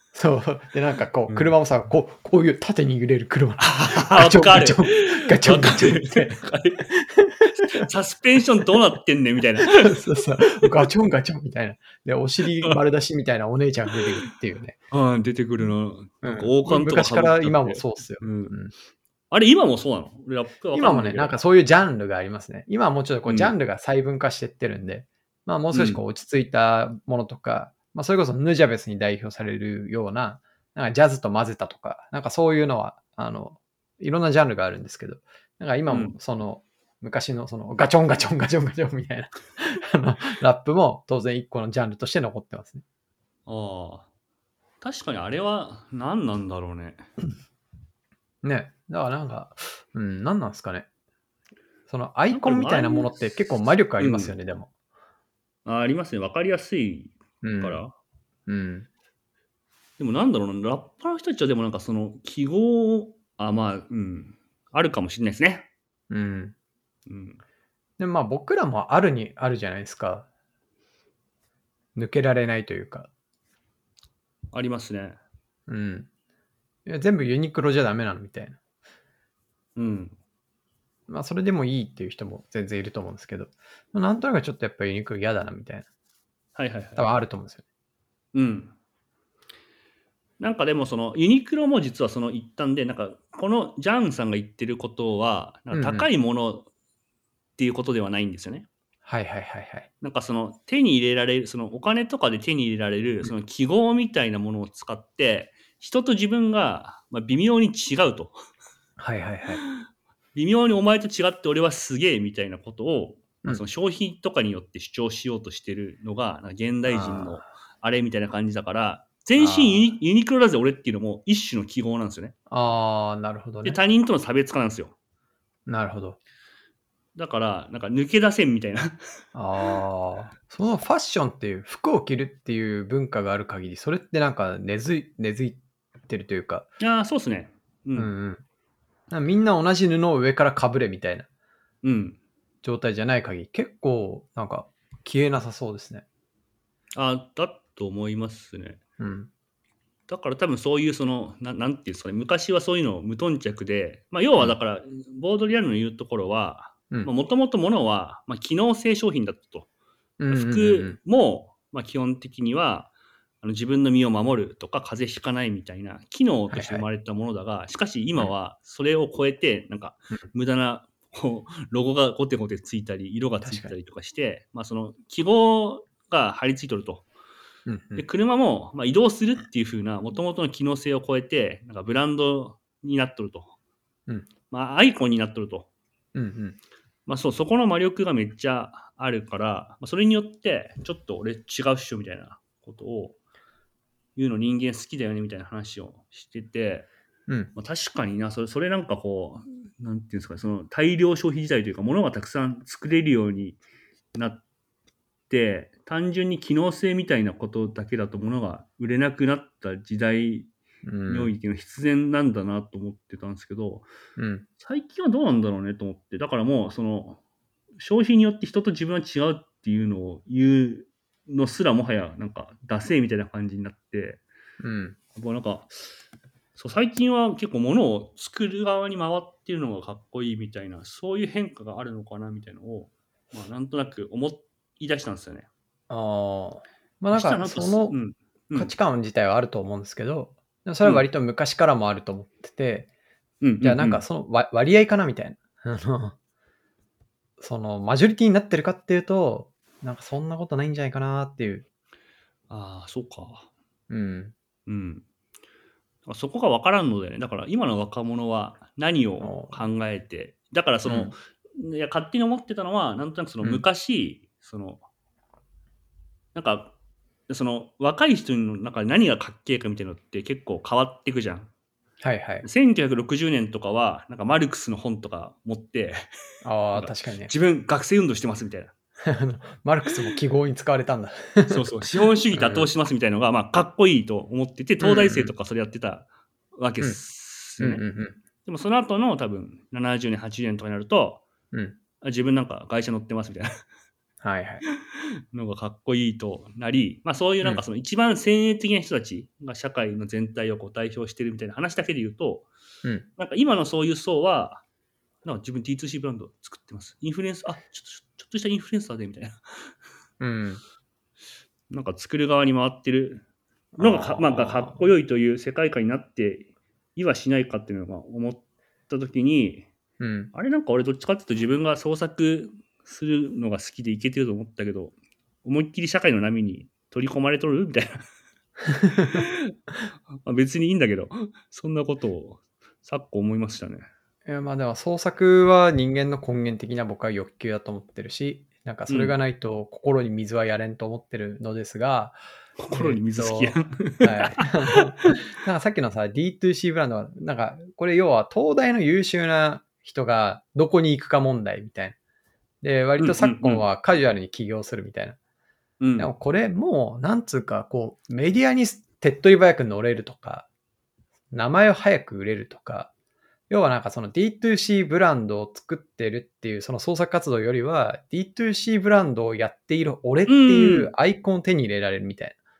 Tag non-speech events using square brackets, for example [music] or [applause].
そう。で、なんかこうう、ん車もさ、こう、こういう縦に揺れる車。あーわかガチる。ョンガチョンガチョンガチョンわみかる [laughs] サスペンションどうなってんねんみたいな。たいな。そうそう。ガチョンガチョンみたいな。で、お尻丸出しみたいなお姉ちゃんが出てくるっていうね。うん、出てくるな。なんか王うん冠とか昔から今もう。そうっすよ。うんん、あれ、今もそうなのラップはわ今かもんなね、いけどなんかそういうジャンルがありますね。今はもうちょっとこううんジャンルが細分化してってるんで、まあもう少しこう落ち着いたものとか、まあそれこそヌジャベスに代表されるような、なんかジャズと混ぜたとか、なんかそういうのは、あの、いろんなジャンルがあるんですけど、なんか今うんもその、昔のそのガチョンガチョンガチョンガチョンみたいな [laughs] あのラップも当然一個のジャンルとして残ってますね。ああ。確かにあれは何なんだろうね。ね。だからなんか、うん、何なんですかね。そのアイコンみたいなものって結構魔力ありますよね、でも。あありますね。わかりやすいうん。から。うん。でもなんだろうな。ラッパーの人たちはでもなんかその記号を、あ、まあ、うん。あるかもしれないですね。うん。うん。でもまあ僕らもあるにあるじゃないですか。抜けられないというか。ありますね。うん。いや全部ユニクロじゃダメなのみたいな。うん。まあそれでもいいっていう人も全然いると思うんですけど、なんとなくちょっとやっぱユニクロ嫌だなみたいな。はいはいはい。多分あると思うんですようね。ん。なんかでもそのユニクロも実はその一端でなんかこのジャンさんが言ってることはなんかうんうん高いものっていうことではないんですよね。はいはいはいはい。なんかその手に入れられるそのお金とかで手に入れられんるその記号みたいなものを使って人と自分がまあ微妙に違うとはいはいはい。微妙にお前と違って俺はすげえみたいなことをまあうんその商品とかによって主張しようとしてるのがなんか現代人のああれみたいな感じだから、全身ユニユニクロだぜ俺っていうのも一種の記号なんですよね。あー、なるほどで、ね。他人との差別化なんですよ。なるほど。だから、なんか抜け出せんみたいな。 [laughs] ああ、そのファッションっていう服を着るっていう文化がある限り、それってなんか根付い根付いてるというか、ああ、そうっすね。ううんん。うん、みんな同じ布を上からかぶれみたいなうん。状態じゃない限り結構なんか消えなさそうですね。ああ、だと思いますね。うん。だから多分そういうそのな、なんていうんですかね、昔はそういうのを無頓着で、まあ、要はだから、ボードリアルの言うところは、うんもともとものは、まあ、機能性商品だったと。うんうんうん服も、まあ、基本的にはあの自分の身を守るとか風邪ひかないみたいな機能として生まれたものだが、しかし今はそれを超えてなんかうん無駄なこうロゴがゴテゴテついたり色がついたりとかして、まあ、その記号が張り付いとると。うんうんで車も、まあ、移動するっていう風なもともとの機能性を超えてなんかブランドになっとると、うんまあ、アイコンになっとるとうんうんまあそう、そこの魔力がめっちゃあるから、まあそれによって、ちょっと俺違うっしょみたいなことを言うの人間好きだよねみたいな話をしてて、うんまあ、確かにな、それ、それなんかこう、なんていうんですかね、その大量消費時代というか、物がたくさん作れるようになって、単純に機能性みたいなことだけだと物が売れなくなった時代うんにおいての必然なんだなと思ってたんですけど、うん最近はどうなんだろうねと思ってだからもうその消費によって人と自分は違うっっていうのを言うのすらもはやなんかダセーみたいな感じになって、うん。もうなんかそう最近は結構物を作る側に回ってるのがかっこいいみたいなそういう変化があるのかなみたいなのを、まあ、なんとなく思い出したんですよね。ああ。まあなんか、したそらのうんうん価値観自体はあると思うんですけど、でもそれは割と昔からもあると思ってて、うんうんじゃあなんかその割割合かなみたいな。 [laughs] あのその、マジョリティになってるかっていうと、なんかそんなことないんじゃないかなっていう。ああそうか。うん。うん。そこが分からんのでね、だから今の若者は何を考えて、だからその、いや勝手に思ってたのは、なんとなくそのうん昔、その、なんか、その若い人の中で何がかっけえかみたいなのって結構変わっていくじゃん。はいはい。 1960年とかは、なんかマルクスの本とか持 [laughs] って、あなあ、んか確かにね。 [laughs] 自分学生運動してますみたいな。マルクスも記号に使われたんだ。そうそう、 [laughs] 資本主義打倒しますみたいなのが、まあ、かっこいいと思ってて、東大生とかそれやってたわけですよね。でもその後の多分70年、80年とかになると、うん。うん。あ自分なんか会社乗ってますみたいはいはい。なのがかっこいいとなり、まあそういうなんうんかその一番先鋭的な人たちが社会の全体をこう代表してるみたいな話だけで言うと、うん。なんか今のそういう層は、なんか自分 D2C ブランド作ってます。インフルエンス、あ、ちょっとちょっとしたインフルエンサーでみたいな。 [laughs] うん。なんか作る側に回ってるのがかあーまあ、かっこよいという世界観になっていはしないかっていうのが思った時に、うん。あれなんか俺どっちかっていうと自分が創作するのが好きでいけてると思ったけど、思いっきり社会の波に取り込まれとるみ [laughs] たいな。まあ別にいいんだけど、そんなことを昨今思いましたね。いやまあでも創作は人間の根源的な僕は欲求だと思ってるし、なんかそれがないと心に水はやれんと思ってるのです [laughs] が、心に水好きやん。はい。 [laughs] なんかさっきのさ、D2C ブランドは、なんかこれ要は東大の優秀な人がどこに行くか問題みたいな。で、割と昨今はカジュアルに起業するみたいな。うんでもこれもう、なんつうか、こう、メディアに手っ取り早く乗れるとか、名前を早く売れるとか、要はなんかその D2C ブランドを作ってるっていうその創作活動よりは D2C ブランドをやっている俺っていうアイコンを手に入れられるみたい